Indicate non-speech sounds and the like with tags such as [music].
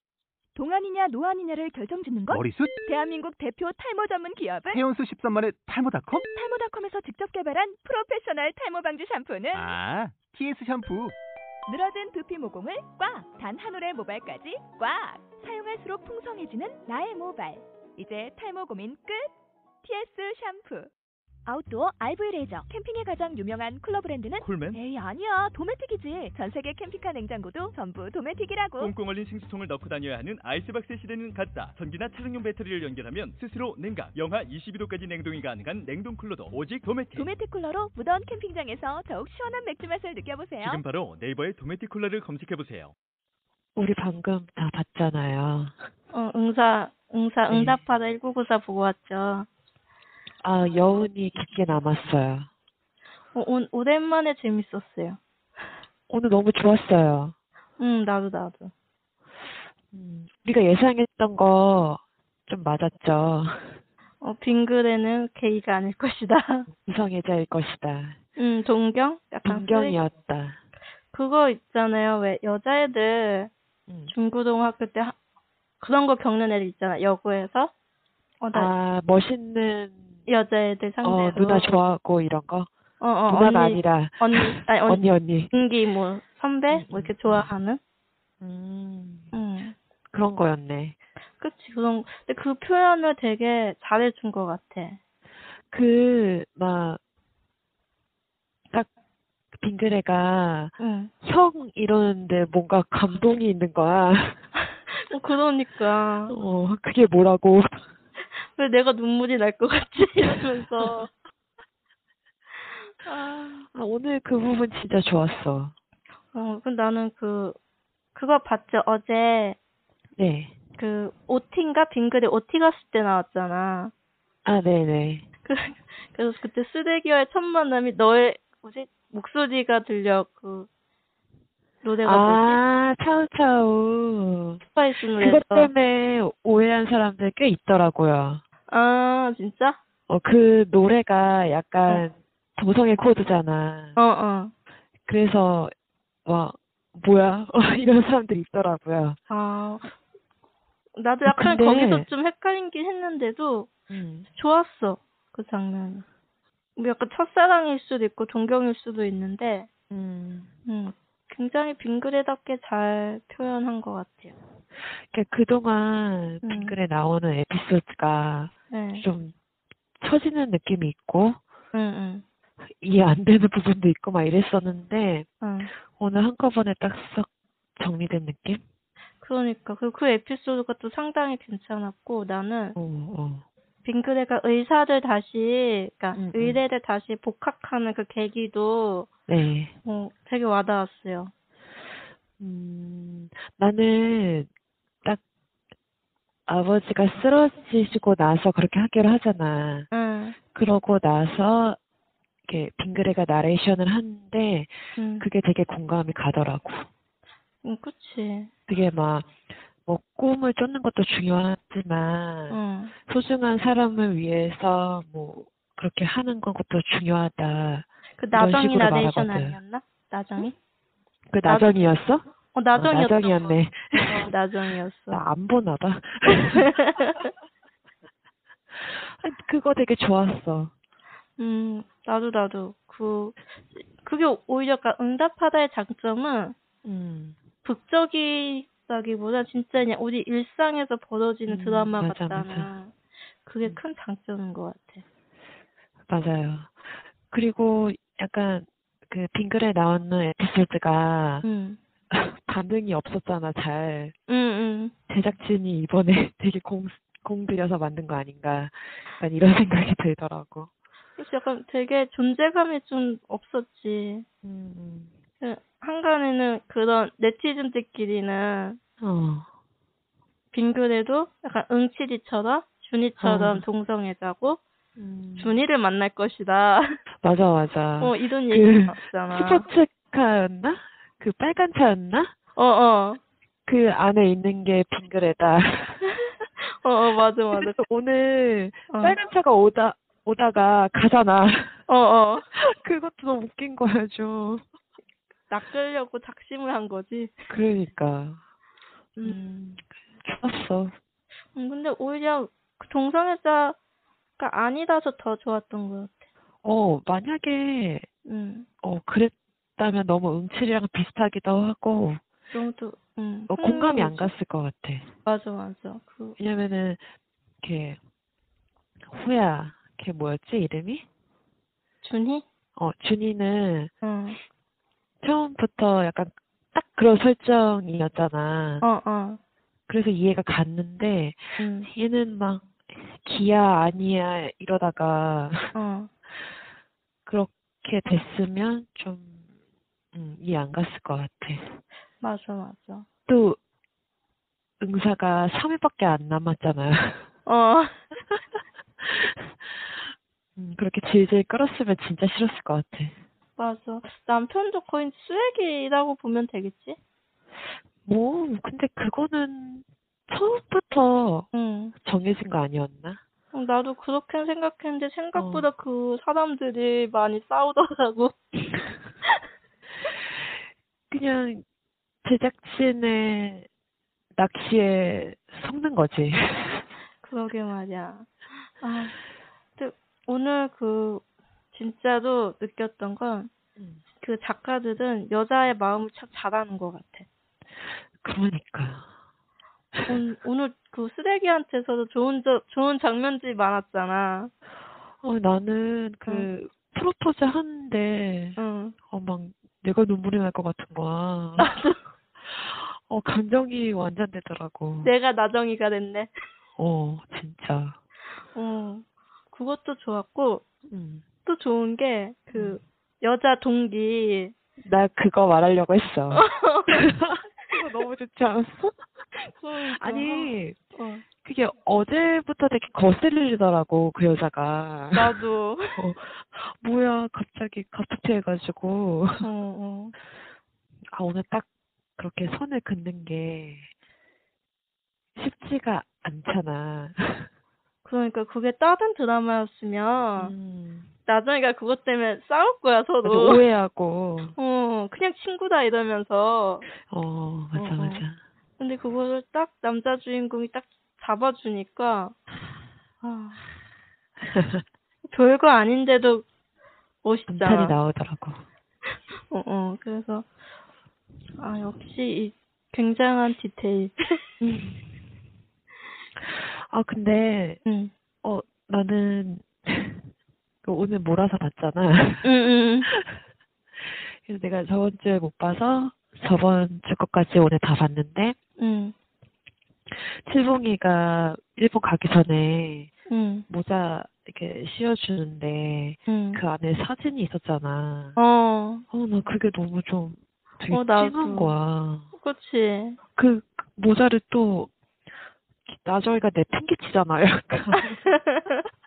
동안이냐 노안이냐를 결정짓는 것? 머리숱 대한민국 대표 탈모 전문 기업은 헤어수 13만의 탈모닷컴 탈모닷컴에서 직접 개발한 프로페셔널 탈모 방지 샴푸는 아 TS 샴푸 늘어진 두피 모공을 꽉! 단 한 올의 모발까지 꽉! 사용할수록 풍성해지는 나의 모발. 이제 탈모 고민 끝! TS 샴푸. 아웃도어 RV 레이저. 캠핑에 가장 유명한 쿨러 브랜드는? 콜맨? 에이, 아니야. 도메틱이지. 전 세계 캠핑카 냉장고도 전부 도메틱이라고. 꽁꽁 얼린 싱수통을 넣고 다녀야 하는 아이스박스 시대는 갔다. 전기나 차량용 배터리를 연결하면 스스로 냉각, 영하 22도까지 냉동이 가능한 냉동 쿨러도 오직 도메틱. 도메틱 쿨러로 무더운 캠핑장에서 더욱 시원한 맥주 맛을 느껴보세요. 지금 바로 네이버에 도메틱 쿨러를 검색해 보세요. 우리 방금 다 봤잖아요. 어, 응사, 응사, 네. 응답하다 1994 보고 왔죠. 아, 여운이 깊게 남았어요. 어, 온, 오랜만에 재밌었어요. 오늘 너무 좋았어요. 응, 나도, 나도. 음, 우리가 예상했던 거 좀 맞았죠. 어, 빙글에는 게이가 아닐 [laughs] 것이다. 이성애자일 것이다. 응, 동경? 약간. 변경이었다. 그거 있잖아요. 왜 여자애들 음. 중고등학교 때 하- 그런 거 겪는 애들 있잖아. 여고에서. 어, 나 아, 멋있는 여자애들 상대로. 어, 누나 좋아하고 이런 거? 어, 어, 누나가 언니, 아니라 언니, [laughs] 아니, 언니, 언니 언니. 동기, 뭐, 선배? 뭐 이렇게 좋아하는? 음, 응. 그런 거였네. 그치, 그런, 거. 근데 그 표현을 되게 잘해준 것 같아. 그, 막, 딱, 빙그레가 응. 형 이러는데 뭔가 감동이 있는 거야. [laughs] 어, 그러니까. 어, 그게 뭐라고. 왜 내가 눈물이 날 것 같지? [laughs] 이러면서. 아, 오늘 그 부분 진짜 좋았어. 어, 근데 나는 그, 그거 봤죠. 어제, 네. 그, 오티인가? 빙글에 오티 갔을 때 나왔잖아. 아, 네네. 그, 그래서 그때 쓰레기와의 첫 만남이 너의, 뭐지? 목소리가 들려, 그, 노래가 뭐지? 아, 차우차우. 스파이스 노래에서. 그것 때문에 오해한 사람들 꽤 있더라고요. 아, 진짜? 어, 그 노래가 약간 동성애 코드잖아. 어, 어. 그래서, 와, 뭐야? [laughs] 이런 사람들이 있더라고요. 아. 나도 약간 근데- 거기서 좀 헷갈리긴 했는데도, 음. 좋았어 그 장면이 뭐 약간 첫사랑일 수도 있고 동경일 수도 있는데 음. 음, 굉장히 빙그레답게 잘 표현한 것 같아요 그러니까 그동안 음. 댓글에 나오는 에피소드가 네. 좀 처지는 느낌이 있고, 응, 이해 안 되는 부분도 있고 막 이랬었는데 응, 응. 오늘 한꺼번에 딱 썩 정리된 느낌? 그러니까 그, 그 에피소드가 또 상당히 괜찮았고 나는 어, 어. 빙그레가 의사를 다시 그러니까 음, 음. 의대를 다시 복학하는 그 계기도 네. 어, 되게 와닿았어요 음, 나는 딱 아버지가 쓰러지시고 나서 그렇게 하기로 하잖아. 응, 그러고 나서 이렇게 빙그레가 나레이션을 하는데 응. 그게 되게 공감이 가더라고. 응, 음, 그치 그게 막 뭐 꿈을 쫓는 것도 중요하지만 응, 소중한 사람을 위해서 뭐 그렇게 하는 건 것도 중요하다. 그 이런 나정이 식으로 나레이션 말하거든. 아니었나? 나정이? 그 나도- 나정이었어? 어, 아, 나정이었던 것 나정이었네. 어, 나정이었어. [laughs] [laughs] 나 안 보나 봐. [laughs] 아니, 그거 되게 좋았어. 음, 나도 나도 그 그게 오히려 약간 응답하다의 장점은 음, 극적이라기보다 진짜 그냥 우리 일상에서 벌어지는 음, 드라마 맞아, 같다는 그게 큰 장점인 것 같아. 맞아요. 그리고 약간 그 빙글에 나오는 에피소드가 음, [laughs] 반응이 없었잖아, 잘. 음, 음. 제작진이 이번에 [laughs] 되게 공, 공들여서 만든 거 아닌가. 약간 이런 생각이 들더라고. 그래서 약간 되게 존재감이 좀 없었지. 음, 그 한간에는 그런 네티즌들끼리는 어, 빙글에도 약간 응치리처럼 준이처럼 어. 동성애자고 음. 준이를 만날 것이다. 맞아, 맞아. 어, 이런 그 얘기 나왔잖아. 스포츠카였나? 그 빨간 차였나? 어, [laughs] 어. 그 안에 있는 게 빙그레다. 어, 어, 맞아, 맞아. 근데 또 오늘 어, 빨간 차가 오다 [laughs] 오다가 가잖아. 어, 어. 그것도 너무 웃긴 거야 좀. 낚으려고 작심을 한 거지. 그러니까. 음. 음, 좋았어. 음, 근데 오히려 그 동성애자가 아니라서 더 좋았던 것 같아. 어, 만약에, 음. 어, 그랬다면 너무 음칠이랑 비슷하기도 하고, 좀도 음. 어, 공감이 안 흥미로우지. 갔을 것 같아. 맞아 맞아. 그 왜냐면은, 이렇게, 호야, 걔 뭐였지, 이름이? 준희? 어, 준이는 응. 처음부터 약간 딱 그런 설정이었잖아. 어 어. 그래서 이해가 갔는데, 음. 얘는 막, 기야, 아니야, 이러다가, [laughs] 어. 그렇게 됐으면 좀, 음, 이해 안 갔을 것 같아. 맞아 맞아. 또, 응사가 3일밖에 안 남았잖아요. [laughs] 어. [laughs] 음, 그렇게 질질 끌었으면 진짜 싫었을 것 같아. 맞아. 남편도 거의 쓰레기라고 보면 되겠지? 뭐, 근데 그거는 처음부터 응. 정해진 거 아니었나? [laughs] 그럼 음, 나도 그렇게 생각했는데 생각보다 그 사람들이 많이 싸우더라고. [laughs] 그냥 제작진의 낚시에 속는 거지. [laughs] 그러게 말이야. 아, 근데 오늘 그 진짜로 느꼈던 건 그 음. 작가들은 여자의 마음을 참 잘하는 것 같아. 그러니까. 온- 오늘 그 쓰레기한테서도 좋은 저, 좋은 장면들이 많았잖아. 어, 나는 그 프로포즈 하는데 응. 어, 막 내가 눈물이 날 것 같은 거야. [laughs] 어, 감정이 완전되더라고. 내가 나정이가 됐네. 어, 진짜. 어. 그것도 좋았고 음. 또 좋은 게 그 여자 동기 나 그거 말하려고 했어. [laughs] 그거 너무 좋지 않았어? 그러니까. 아니, 어, 그게 어제부터 되게 거슬리더라고, 그 여자가. [laughs] 어, 나도 뭐야, 갑자기 갑툭튀해가지고. 어, 어. 아, 오늘 딱 그렇게 선을 긋는 게 쉽지가 않잖아. 그러니까 그게 다른 [laughs] 드라마였으면 음. 나정이가 그것 때문에 싸울 거야 맞아, 서로. 오해하고. 어 그냥 친구다 이러면서. 어, 맞아, 어, 어. 맞아. 근데 그거를 딱 남자 주인공이 딱 잡아주니까 아, 별거 아닌데도 감탄이 멋있잖아. 나오더라고. 어, 어. 그래서 아 역시 이 굉장한 [laughs] 디테일. [laughs] 아, 근데 어, 응. 나는 [laughs] 그 오늘 몰아서 봤잖아. 응, 응. 그래서 내가 저번 주에 못 봐서 저번 주 것까지 오늘 다 봤는데 응. 칠봉이가 일본 가기 전에 응. 모자 이렇게 씌워주는데 응. 그 안에 사진이 있었잖아. 어. 어, 나 그게 너무 좀 되게 어, 나도. 찡한 거야. 그렇지. 그 모자를 또 나저희가 내팽개치잖아, 약간.